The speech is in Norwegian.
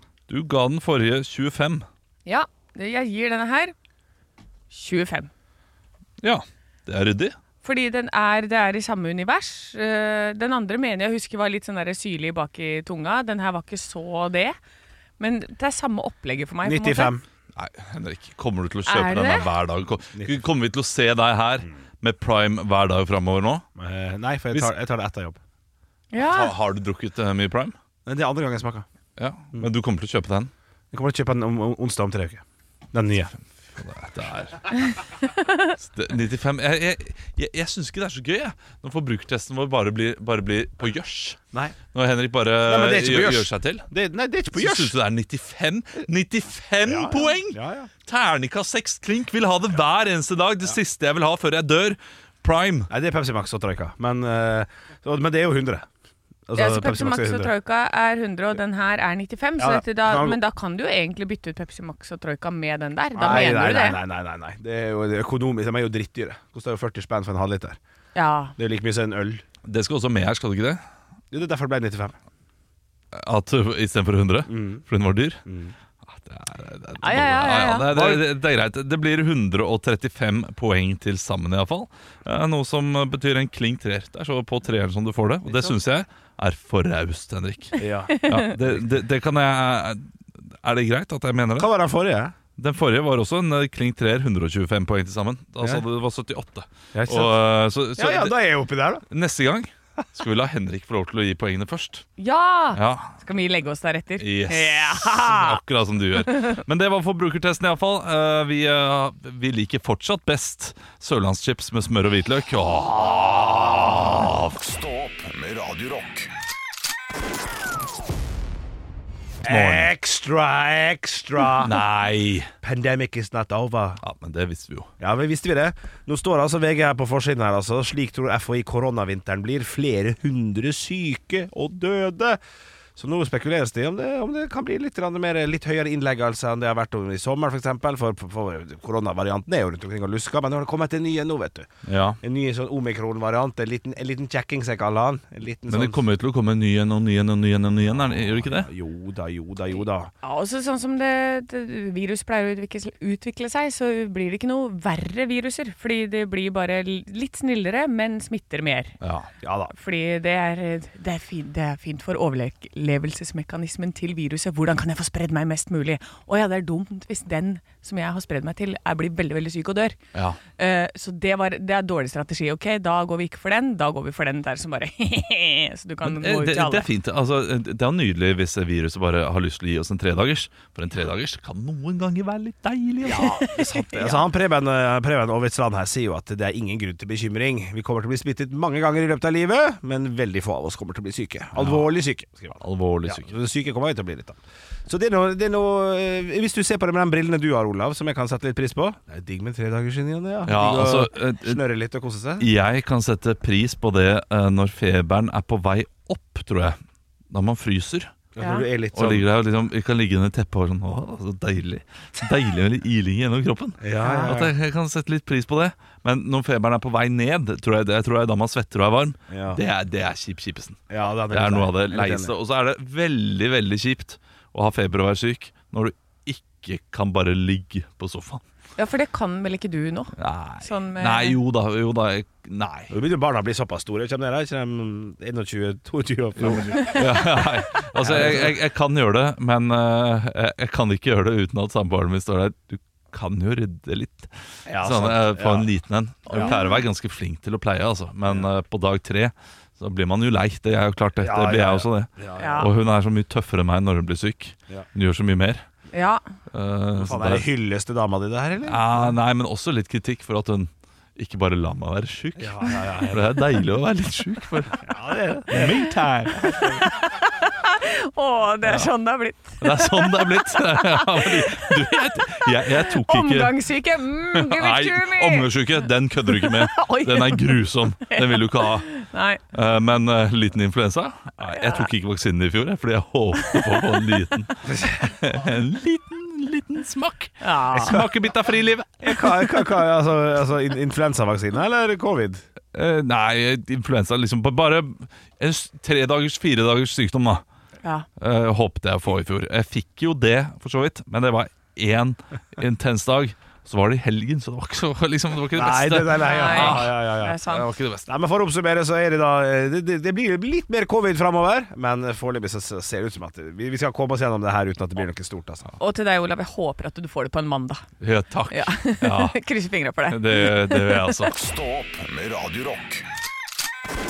Du ga den forrige 25. Ja, jeg gir denne her 25. Ja, det er ryddig. Fordi den er, det er i samme univers. Eh, Den andre mener jeg husker var litt sånn der syrlig bak i tunga. Den her var ikke så det. Men det er samme opplegget for meg. på en måte. 95. Nei, Henrik, kommer du til å Er kjøpe det den her det? hver dag? Kom- Kommer vi til å se deg her med prime hver dag framover nå? Eh, nei, for jeg tar, jeg tar det etter jobb. Ja. Har, har du drukket eh, mye prime? Men Det er andre gang jeg smaker. Ja, Men du kommer til å kjøpe den? Jeg kommer til å kjøpe den om, om, onsdag om tre uker. Den nye. Det er Det- 95 Jeg, jeg, jeg, jeg syns ikke det er så gøy, jeg. Når forbrukertesten vår bare blir, bare blir på gjørs. Nei, Når Henrik bare men det er ikke på gjør, gjørs. gjør seg til. det, nei, det er ikke på Så gjørs! syns du det er 95? 95 poeng! Ja, ja. Terningkast seks klink. Vil ha det hver eneste dag. Det siste jeg vil ha før jeg dør. Prime. Nei, det er Pepsi Max og Troika. Men, eh, så- men det er jo 100. Altså, Ja, så Pepsi Max og 100. Troika er 100, og den her er 95. Så Ja, dette da, da- men da kan du jo egentlig bytte ut Pepsi Max og Troika med den der. Da Nei, mener nei, du det. nei, nei, nei, nei, nei. Det er jo det er økonomisk. De er jo drittdyre. Koster jo 40 spenn for en halvliter. Ja. Det er jo like mye som en øl. Det skal også med her, skal det ikke det? Jo, Det er derfor det ble 95. At uh, Istedenfor 100? Mm. Fordi den var dyr? Ah, Det er, det, er, Ja, ja, ja, ja, ja. det, er, det, er, det er greit. Det blir 135 poeng til sammen, iallfall. Eh, Noe som betyr en klink treer. Det er så på treeren som du får det. Og det syns jeg er for raust, Henrik. Ja. Ja, det, det, det kan jeg Er det greit at jeg mener Hva det? var den forrige? Den forrige var også en eh, klink treer, 125 poeng til sammen. Altså det var 78. Ja, Og, eh, så så ja, ja, da er jeg oppi der, da. det, neste gang skal vi la Henrik få lov til å gi poengene først. ja! Ja, Skal vi legge oss deretter? Yes. Ja. Akkurat som du gjør. Men det var forbrukertesten, iallfall. Uh, vi, eh, vi liker fortsatt best sørlandschips med smør og hvitløk. Åh. Stå opp med Radio Rock. Eh. Extra, extra. Nei! Pandemic is not over. Ja, men det visste vi jo. Ja, men visste vi det? Nå står altså VG her på forsiden her, altså. Slik tror FHI koronavinteren blir. Flere hundre syke og døde. Så nå spekuleres det i om det, om det kan bli litt, grann mer, litt høyere innleggelse enn det har vært om i sommer, f.eks. For, eksempel. for, for koronavarianten er jo rundt omkring og lusker, men nå har det kommet en ny en nå, vet du. Ja. En ny sånn omikron-variant. En liten, en liten kjekking, som jeg kaller han. En liten Men det sånn kommer jo til å komme en ny en og ny en og ny en. og ny en, er det- Gjør det ikke det? Jo da, jo da, jo da. Ja, også sånn som det, det virus pleier å utvikle, utvikle seg, så blir det ikke noe verre viruser. Fordi det blir bare l- litt snillere, men smitter mer. Ja. Ja da. Fordi det er, det er, fint, det er fint for overlevelsesmekanismen til viruset. Hvordan kan jeg få spredd meg mest mulig? Å ja, det er dumt hvis den som jeg har spredd meg til, er blir veldig veldig syk og dør. ja. Eh, så det, var, det er dårlig strategi. Ok, da går vi ikke for den, da går vi for den der som bare Så du kan Men, eh, gå ut det, til det er alle. fint. Altså, det er jo nydelig hvis viruset bare har lyst til å gi oss en tredagers. For en tredagers kan noen ganger være litt deilig. Altså. Altså, han Preben, eh, Preben Aavitsland her sier jo at det er ingen grunn til bekymring. Vi kommer til å bli smittet mange ganger i løpet av livet, men veldig få av oss kommer til å bli syke. Alvorlig syke. skriver han. Alvorlig Ja, syke. den syke kommer jeg til å bli litt av. Så det er noe, det er noe eh, Hvis du ser på det med de brillene du har, Olav, som jeg kan sette litt pris på Det er digg med tre dagers inni og ne, ja. Ja, Digg å altså, eh, eh, Snørre litt og kose seg. Jeg kan sette pris på det eh, når feberen er på vei opp, tror jeg. Når man fryser Ja. Når du er litt og sånn ligger der og liksom, kan ligge under teppet og sånn Å, så deilig. Så deilig med litt iling gjennom kroppen. Ja, ja, At jeg, jeg kan sette litt pris på det. Men når feberen er på vei ned, tror jeg, det- jeg tror jeg da man svetter og er varm. Ja. Det er, det er kjip kjipesen. ja, det, Det er noe av det leiste. Og så er det veldig, veldig kjipt å ha feber og være syk når du ikke kan bare ligge på sofaen. Ja, for det kan vel ikke du nå? Nei, Sånn med- nei jo da, jo da. jeg- Nei. Nå begynner barna å bli såpass store. Kommer dere? Kommer de 21, 22 og 25? Ja, nei. Altså, jeg, jeg, jeg kan gjøre det, men eh, jeg, jeg kan ikke gjøre det uten at samboeren min står der. Du kan jo rydde litt. Ja, sånn, sant. eh, på en Ja. liten en. Jeg pleier å være ganske flink til å pleie, altså. men eh, på dag tre så blir man jo lei. Det er jo klart, det, Ja, det blir ja, ja. jeg også, det. Ja, Ja. Og hun er så mye tøffere enn meg når hun blir syk. Ja. Hun gjør så mye mer. Ja. Eh, så Faen, er det der- hylleste dama di, det her, eller? ja, nei, men også litt kritikk for at hun ikke bare lar meg være sjuk. ja, ja. For det er deilig å være litt sjuk. For ja det er det. Me time. Å, det er sånn det har blitt. det er sånn det er blitt. Ja, fordi, du, jeg, jeg, jeg tok ikke Omgangssyke. Mm, give it to Nei, me! omgangssyke, den kødder du ikke med. Oi. Den er grusom. Den vil du ikke ha. Nei. Eh, Men eh, liten influensa? Nei, Jeg tok ikke vaksinen i fjor, jeg, fordi jeg håpet på å få en liten En liten, liten smak. Ja. Smakebit av frilivet. Hva, hva, hva, altså, altså in- influensavaksine eller covid? Eh, Nei, influensa liksom på bare en s- tre dagers, fire dagers sykdom, da. Ja. Eh, håpte jeg å få i fjor. Jeg fikk jo det, for så vidt, men det var én intens dag. Så var det i helgen, så det var ikke, så, liksom, det, var ikke det Nei, beste. det, nei, nei, ja, ja, ja, ja, Det ja. er sant. det var ikke det beste. Nei, men For å oppsummere, så er det da eh, Det, det, det blir litt mer covid framover. Men foreløpig så så ser det ut som at vi, vi skal komme oss gjennom det her uten at det blir noe stort. Altså. Og til deg, Olav, jeg håper at du får det på en mandag. Ja, takk. Ja. Ja, Krysser fingra for deg. det, det gjør jeg altså. Stå opp med Radio Rock.